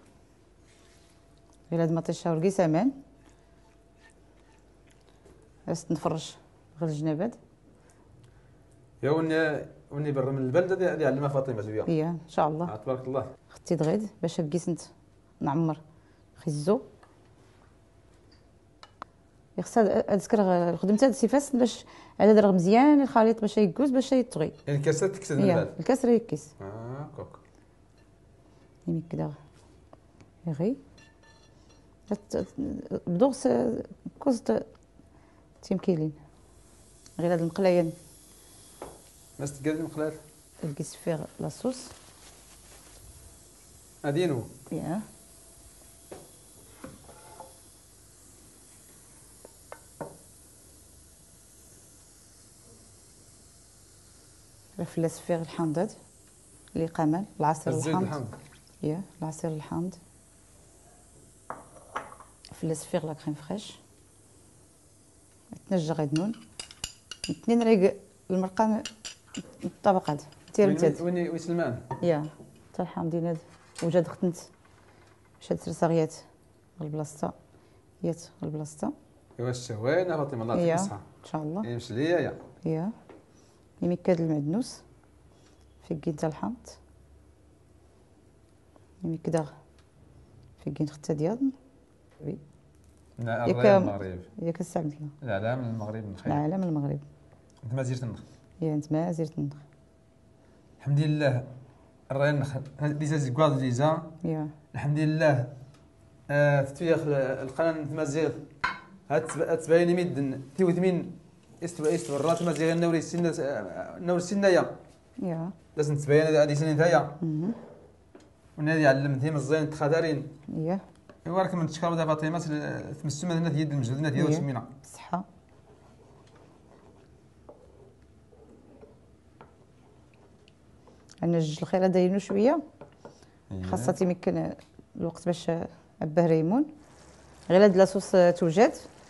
غير هاد مطيشة ورقي سامان. بس نفرش. غير الجنابات يا وني برا من البلد هذه علمها فاطمة شوية إيه إن شاء الله. تبارك الله. ختي دغيد باش بقيت نعمر. خزو خصها تذكر خدمتها سيفاس باش هذا درغ مزيان الخليط باش يكوز باش يطغي يعني الكاسه تكسد من بعد؟ الكاس راه يكيس. آه كوك. يعني كدا غي بدوغ كوز تيمكيلين غير هاد المقلايين بس تقدر خلال تلقيت فيغ لاصوص أدينو. يا. رفلس فيغ الحمضات اللي قمل العصير الحمض يا العصير الحمض فلاس فيغ لا كريم فريش. تنجى غير نون. اثنين ريق المرقة الطبق هذا تير وين وين سلمان يا حتى الحامضين وجاد ختنت شاد سرساغيات البلاصه يات. البلاصه ايوا الشهوانه فاطمه الله يعطيك الصحه إن شاء الله. يمشي ليا يا؟ يا. يمكاد المعدنوس. في كينتا الحامض يمكدا في كين ختا ديال وي. العالم المغرب. ياك السعد العالم المغرب نخير العالم المغرب. أنت ما زيرت النخ. يا أنت ما زيرت النخ. الحمد لله الرأي النخ ليزا زيكواد ليزا يا. الحمد لله آه فتويا القناة تمازيغ هات تباين ميد تيوت مين استوى استوى الرات مازيغ النوري السنة النوري السنة يا. يا لازم تبين هذه سنين ثايا ونادي علمتهم الزين تخادرين يا. ايوا راك من تشكر دابا فاطمه تمسوا مثلا في يد المجهود ديال سمينا صحه أنا جوج الخيره داينو شوية. خاصة يمكن الوقت باش أباه ريمون. غير هاد لاصوص توجد